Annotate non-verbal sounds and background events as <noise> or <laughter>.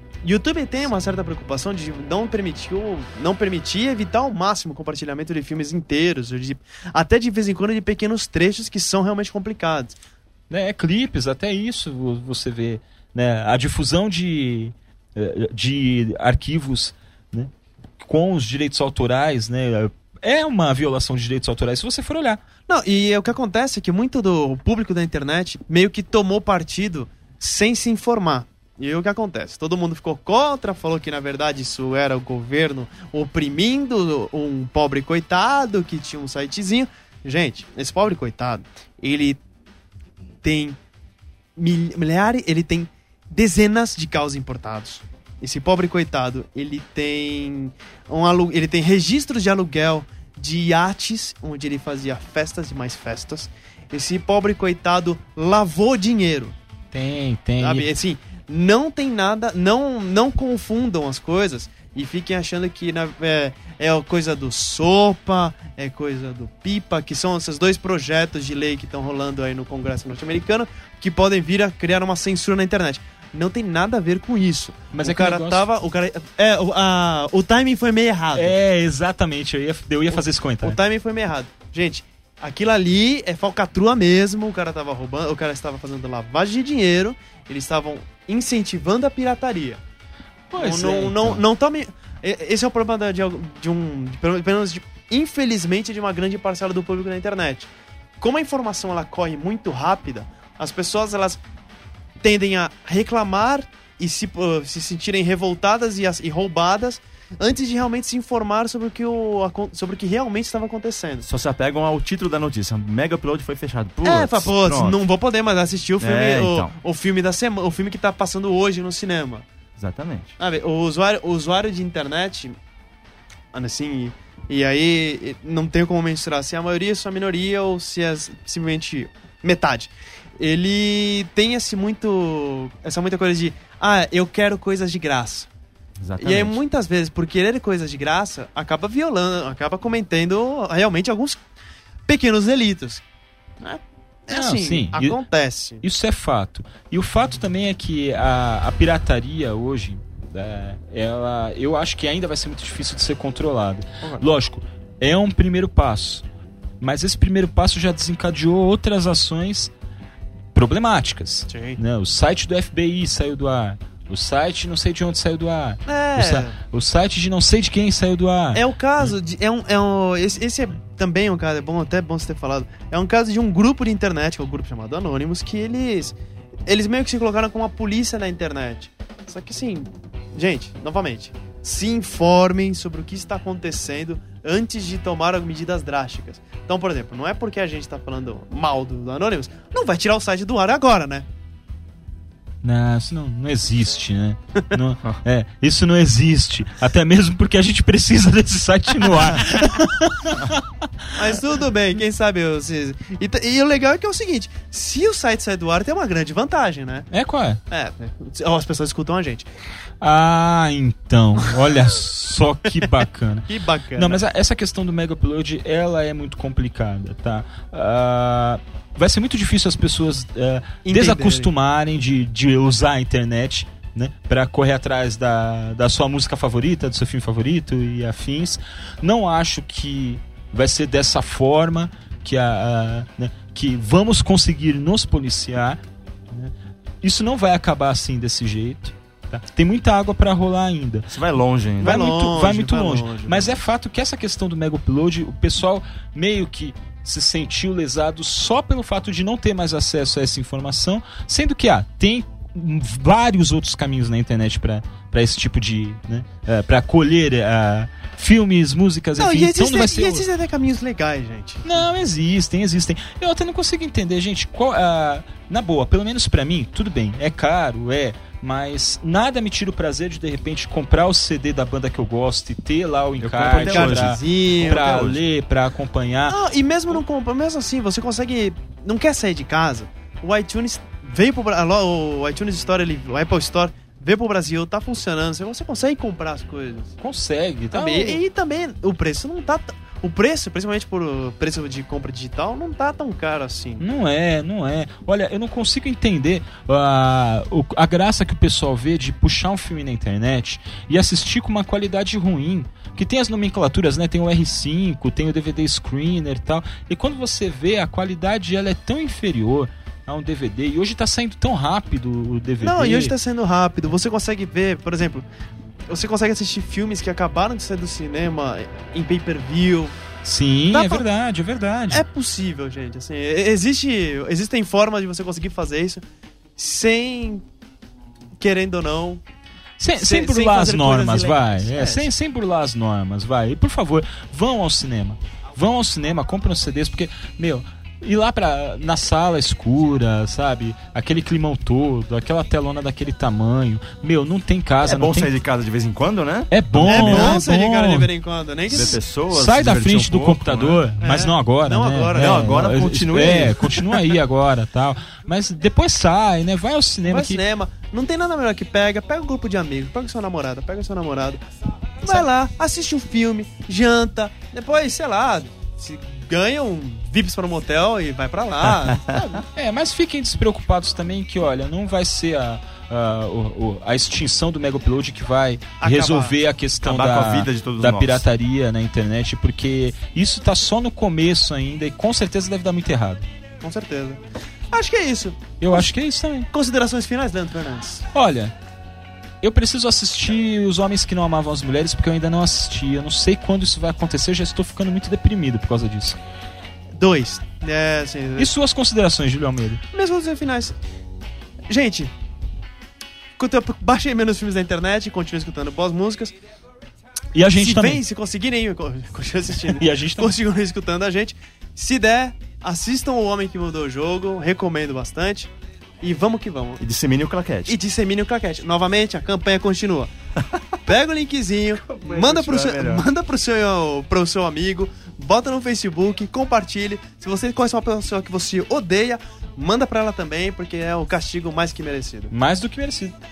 YouTube tem uma certa preocupação de não permitiu, não permitir evitar ao máximo o compartilhamento de filmes inteiros, ou de- até de vez em quando de pequenos trechos que são realmente complicados. Né? Clipes, até isso vo- você vê. Né? A difusão de, eh, de arquivos né? com os direitos autorais, né? É uma violação de direitos autorais se você for olhar. Não, e é o que acontece é que muito do público da internet meio que tomou partido sem se informar. E aí o que acontece? Todo mundo ficou contra, falou que na verdade isso era o governo oprimindo um pobre coitado que tinha um sitezinho. Gente, esse pobre coitado, ele tem mil- milhares, ele tem dezenas de caos importados. Esse pobre coitado, ele tem um alu, ele tem registros de aluguel de iates, onde ele fazia festas e mais festas. Esse pobre coitado lavou dinheiro, Tem, tem. sabe? Assim, não tem nada, não não confundam as coisas e fiquem achando que na- é, é a coisa do Sopa, é coisa do Pipa, que são esses dois projetos de lei que estão rolando aí no Congresso norte-americano, que podem vir a criar uma censura na internet. Não tem nada a ver com isso. Mas o é que o cara negócio- tava, o cara, é, o, a- o timing foi meio errado. É, exatamente. Eu ia, eu ia fazer esse O comentário. timing foi meio errado. Gente, aquilo ali é falcatrua mesmo. O cara tava roubando, o cara estava fazendo lavagem de dinheiro. Eles estavam incentivando a pirataria. Pois não, não, é, então. não, não tome. e- Esse é o problema da- de, algu- de um. de pelo pelo menos, de- infelizmente, de uma grande parcela do público na internet. Como a informação ela corre muito rápida, as pessoas elas tendem a reclamar e se, uh, se sentirem revoltadas e, as- e roubadas antes de realmente se informar sobre o que, o, acon- sobre o que realmente estava acontecendo. Só se apegam ao título da notícia. Mega Upload foi fechado. Putz, É, fala, pô, pronto. não vou poder mais assistir o filme, É, o- então. o, filme da semana, o filme que tá passando hoje no cinema. Exatamente. Sabe, Ah, o usuário, o usuário de internet, assim, e, e aí e não tem como mensurar se é a maioria, se é a minoria ou se é simplesmente metade. Ele tem esse muito, essa muita coisa de, ah, eu quero coisas de graça. Exatamente. E aí muitas vezes, por querer coisas de graça, acaba violando, acaba cometendo realmente alguns pequenos delitos. É, é Não, assim, sim. E- acontece. Isso é fato. E o fato também é que a, a pirataria hoje, né, ela, eu acho que ainda vai ser muito difícil de ser controlada. Lógico, é um primeiro passo. Mas esse primeiro passo já desencadeou outras ações problemáticas. Sim. Né? O site do FBI saiu do ar. O site não sei de onde saiu do ar. O, É. sa- o site de não sei de quem saiu do ar. É o caso de. É um, é um, esse, esse é também um caso, é bom, até bom você ter falado. É um caso de um grupo de internet, que é um grupo chamado Anonymous, que eles. Eles meio que se colocaram como a polícia da internet. Só que assim, gente, novamente, se informem sobre o que está acontecendo antes de tomar medidas drásticas. Então, por exemplo, não é porque a gente está falando mal do, do Anonymous, não vai tirar o site do ar agora, né? Não, isso não, não existe, né? Não- <laughs> é, isso não existe. Até mesmo porque a gente precisa desse site no ar. Mas tudo bem, quem sabe eu. se- e, t- e o legal é que é o seguinte: se o site sai do ar, tem uma grande vantagem, né? É qual é? É, ó, as pessoas escutam a gente. Ah, então. Olha só que bacana. Que bacana. Não, mas a- essa questão do mega upload, ela é muito complicada, tá? Ah, vai ser muito difícil as pessoas ah, Entenderem. desacostumarem de, de usar a internet, né? Pra correr atrás da, da sua música favorita, do seu filme favorito e afins. Não acho que vai ser dessa forma que, a, a, né, que vamos conseguir nos policiar. né? Isso não vai acabar assim desse jeito. tá? Tem muita água para rolar ainda. Isso vai longe ainda. Vai, Vai muito, longe, vai muito vai longe. longe, Mas é fato que essa questão do mega upload, o pessoal meio que se sentiu lesado só pelo fato de não ter mais acesso a essa informação, sendo que ah, tem hum, vários outros caminhos na internet para esse tipo de. Né, para colher ah, filmes, músicas, Não, enfim. e então existem, não vai ser e o- existem até caminhos legais, gente. não, existem, existem. Eu até não consigo entender, gente. Qual, ah, na boa, pelo menos pra mim, tudo bem. É caro, é. Mas nada me tira o prazer de, de repente, comprar o CD da banda que eu gosto e ter lá o compro encarte até hoje. pra, Cardzinho, pra até hoje. ler, pra acompanhar. Não, e mesmo não compra, mesmo assim, você consegue. Não quer sair de casa? O iTunes veio pro Brasil. O iTunes Store, ele, o Apple Store veio pro Brasil, tá funcionando. Você- Você consegue comprar as coisas. Consegue, tá? Também, e, também o preço não tá. t- O preço, principalmente por o preço de compra digital, não tá tão caro assim. Não é, não é. Olha, eu não consigo entender ah, o- a, graça que o pessoal vê de puxar um filme na internet e assistir com uma qualidade ruim. Que tem as nomenclaturas, né? Tem o R5, tem o DVD screener e tal. E quando você vê, a qualidade ela é tão inferior a um DVD. E hoje tá saindo tão rápido o DVD. Não, e hoje tá sendo rápido. Você consegue ver, por exemplo, você consegue assistir filmes que acabaram de sair do cinema em pay-per-view. Sim, Dá é pra- verdade, é verdade. É possível, gente. Assim, e- existe, existem formas de você conseguir fazer isso sem querendo ou não. Sem, Se- sem sem burlar as fazer normas, coisas ilegais. vai. É, É. sem, sem burlar as normas, vai. E por favor, vão ao cinema. Vão ao cinema, compram os CDs, porque, meu, ir lá pra, na sala escura, sabe? Aquele climão todo, aquela telona daquele tamanho. Meu, não tem casa, É não bom tem. sair de casa de vez em quando, né? É bom, é é bom sair de cara de bom. vez em quando, nem que Ver pessoas. Sai se da divertir frente um do pouco, computador, né? mas não agora. Não né? agora. É, Não, agora eu- continue É, aí. continua aí agora tal. <laughs> Mas depois sai, né? Vai ao cinema Vai que. cinema. Não tem nada melhor que pega. Pega um grupo de amigos, pega sua namorada, pega seu namorado. Vai lá, assiste um filme, janta. Depois, sei lá, se ganha um VIPs para um motel e vai pra <laughs> lá. É, mas fiquem despreocupados também que, olha, não vai ser a, a, o- o- a extinção do Mega Upload que vai Acabar. resolver a questão Acabar da, com a vida de todos da nós. pirataria na internet, porque isso tá só no começo ainda e com certeza deve dar muito errado. Com certeza. Acho que é isso. Eu acho que é isso também. Considerações finais, Leandro Fernandes. Olha, eu preciso assistir Os Homens que Não Amavam as Mulheres porque eu ainda não assisti. Eu não sei quando isso vai acontecer, eu já estou ficando muito deprimido por causa disso. Dois. É, assim, E suas considerações, Júlio Almeida? Mesmo nos finais. Gente, escuta- baixem menos filmes da internet, continuem escutando boas músicas. E a gente se também. vem, se conseguirem, <laughs> co- continuem assistindo. <laughs> E a gente também. continuem escutando a gente. Se der, assistam O Homem que Mudou o Jogo, recomendo bastante. E vamos que vamos. E dissemine o claquete. E dissemine o claquete. Novamente, a campanha <laughs> continua. Pega o linkzinho, manda, pro continua é seu, melhor. manda pro, seu, pro seu amigo, bota no Facebook, compartilhe. Se você conhece uma pessoa que você odeia, manda pra ela também, porque é o castigo mais que merecido. Mais do que merecido.